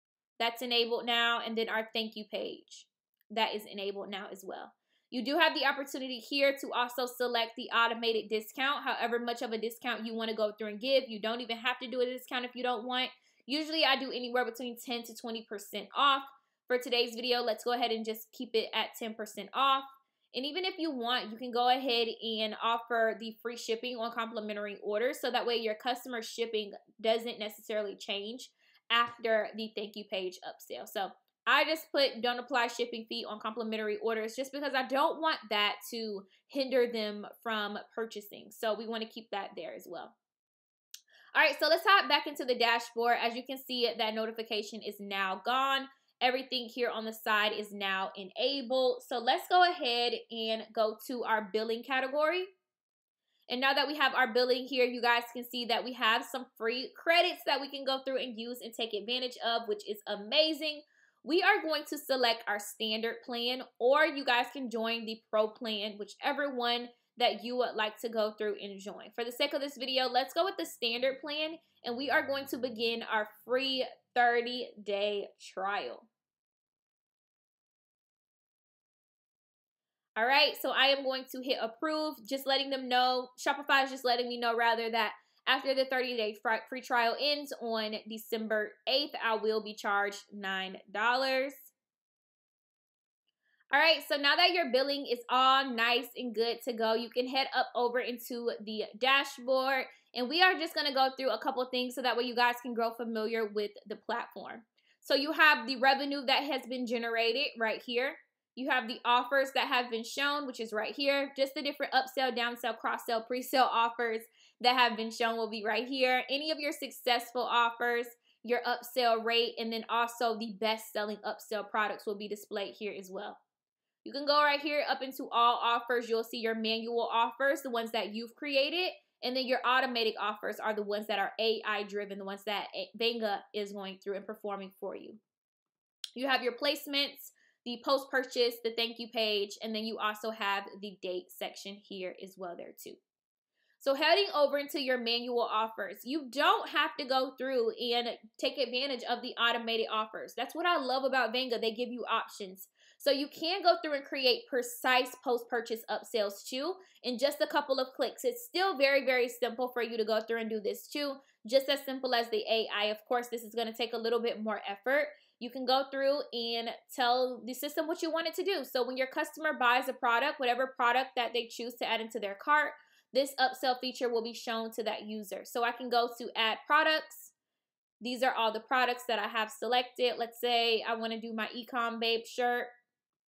That's enabled now. And then our thank you page. That is enabled now as well. You do have the opportunity here to also select the automated discount, however much of a discount you want to go through and give. You don't even have to do a discount if you don't want. Usually I do anywhere between 10 to 20% off. For today's video, let's go ahead and just keep it at 10% off. And even if you want, you can go ahead and offer the free shipping on complimentary orders so that way your customer shipping doesn't necessarily change after the thank you page upsell. So I just put don't apply shipping fee on complimentary orders just because I don't want that to hinder them from purchasing. So we want to keep that there as well. All right, so let's hop back into the dashboard. As you can see, that notification is now gone. Everything here on the side is now enabled. So let's go ahead and go to our billing category. And now that we have our billing here, you guys can see that we have some free credits that we can go through and use and take advantage of, which is amazing. We are going to select our standard plan, or you guys can join the pro plan, whichever one that you would like to go through and join. For the sake of this video, let's go with the standard plan, and we are going to begin our free 30 day trial. All right, so I am going to hit approve, just letting them know, Shopify is just letting me know rather that after the 30 day free trial ends on December 8th, I will be charged $9. All right, so now that your billing is all nice and good to go, you can head up over into the dashboard and we are just gonna go through a couple things so that way you guys can grow familiar with the platform. So you have the revenue that has been generated right here. You have the offers that have been shown, which is right here. Just the different upsell, downsell, cross-sell, pre-sale offers that have been shown will be right here. Any of your successful offers, your upsell rate, and then also the best-selling upsell products will be displayed here as well. You can go right here up into all offers. You'll see your manual offers, the ones that you've created. And then your automatic offers are the ones that are AI driven, the ones that Vanga is going through and performing for you. You have your placements, the post purchase, the thank you page, and then you also have the date section here as well there too. So heading over into your manual offers, you don't have to go through and take advantage of the automated offers. That's what I love about Vanga. They give you options. So you can go through and create precise post-purchase upsells too in just a couple of clicks. It's still very, very simple for you to go through and do this too. Just as simple as the AI. Of course, this is going to take a little bit more effort you can go through and tell the system what you want it to do. So when your customer buys a product, whatever product that they choose to add into their cart, this upsell feature will be shown to that user. So I can go to add products. These are all the products that I have selected. Let's say I want to do my Ecom Babe shirt.